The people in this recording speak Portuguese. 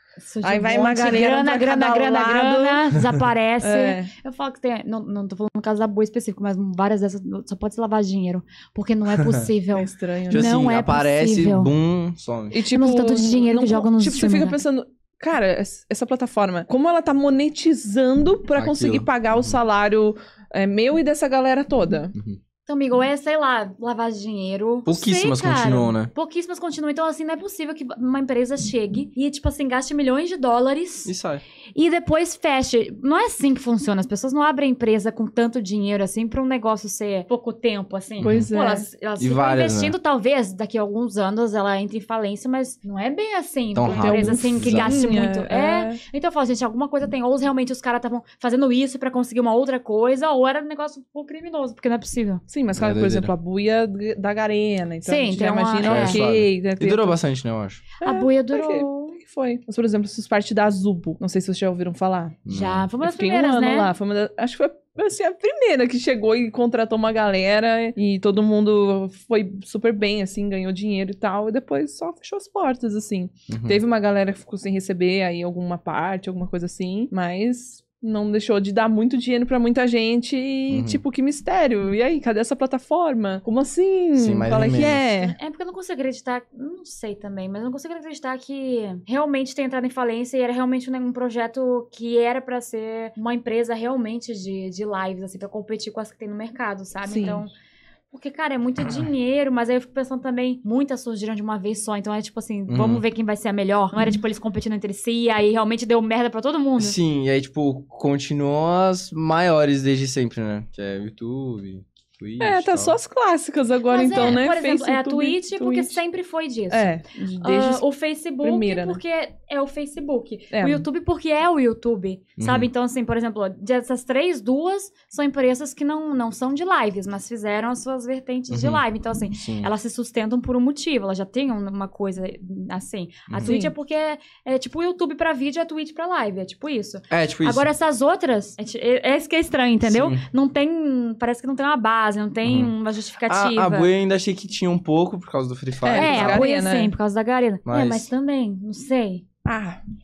Aí vai uma galera grana, grana, grana, lado. grana, desaparece. É. Eu falo que tem. Não, não tô falando no caso da boa específico, mas várias dessas só pode ser lavar dinheiro. Porque não é possível. É estranho. Tipo né? Não assim, é aparece, possível. bum, some. E tipo, o tanto de dinheiro que jogam nos Tipo, você streaming, fica né? pensando, cara, ess- essa plataforma, como ela tá monetizando pra Aquilo. conseguir pagar o salário é, meu e dessa galera toda? Então, amigo, é, sei lá, lavar dinheiro. Pouquíssimas sei, continuam, né? Pouquíssimas continuam. Então, assim, não é possível que uma empresa chegue e, tipo assim, gaste milhões de dólares E sai. e depois feche. Não é assim que funciona. As pessoas não abrem empresa com tanto dinheiro, assim, pra um negócio ser pouco tempo, assim. Pois Pô, é. elas, elas E ficam várias, investindo, talvez, daqui a alguns anos ela entre em falência, mas não é bem assim. Tão uma empresa, assim, que gaste muito. É. é. Então eu falo, gente, alguma coisa tem. Ou realmente os caras estavam fazendo isso pra conseguir uma outra coisa, ou era um negócio um pouco criminoso, porque não é possível. Sim, mas É claro, por doideira. exemplo, a buia da Garena. Então Sim, a gente tem já uma- imagina, é. ok. né, E durou bastante, né, eu acho. a É, buia por quê? durou. O que foi? Mas, por exemplo, fiz parte da Azubo. Não sei se vocês já ouviram falar. Já, foi uma Eu das fiquei primeiras, um ano né? lá. Foi uma da- Acho que foi assim, a primeira que chegou e contratou uma galera. E todo mundo foi super bem, assim, ganhou dinheiro e tal. E depois só fechou as portas, assim. Uhum. Teve uma galera que ficou sem receber aí alguma parte, alguma coisa assim. Mas não deixou de dar muito dinheiro pra muita gente. E, Uhum. tipo, que mistério. E aí, cadê essa plataforma? Como assim? Sim, mais Qual é que menos. é? É porque eu não consigo acreditar, não sei também, mas eu não consigo acreditar que realmente tenha entrado em falência e era realmente um, projeto que era pra ser uma empresa realmente de, de lives, assim, pra competir com as que tem no mercado, sabe? Sim. Então. Porque, cara, é muito dinheiro, mas aí eu fico pensando também, muitas surgiram de uma vez só. Então é tipo assim, Uhum. vamos ver quem vai ser a melhor. Não era tipo eles competindo entre si, e aí realmente deu merda pra todo mundo. Sim, e aí, tipo, continuam as maiores desde sempre, né? Que é YouTube, Twitch. É, tá tal. só as clássicas agora, Mas então, é, né? Por exemplo, é a Facebook, Twitch, porque sempre foi disso. É, de- desde Ah, o Facebook, primeira, né? porque é o Facebook. É. O YouTube, porque é o YouTube. Sabe? Uhum. Então, assim, por exemplo, dessas três, duas são empresas que não, não são de lives, mas fizeram as suas vertentes de Uhum. live. Então, assim, Sim. elas se sustentam por um motivo. Elas já têm um- uma coisa assim. A Uhum. Twitch Sim. é porque é, é tipo o YouTube pra vídeo e a Twitch pra live. É tipo isso. É, tipo isso. Agora, essas outras, é, é, é isso que é estranho, entendeu? Sim. Não tem. Parece que não tem uma base, não tem Uhum. uma justificativa. A, a Bui eu ainda achei que tinha um pouco por causa do Free Fire. É, É, por a Buia Garena, sim, é. por causa da Garena. É, Mas- mas também, não sei. Ah,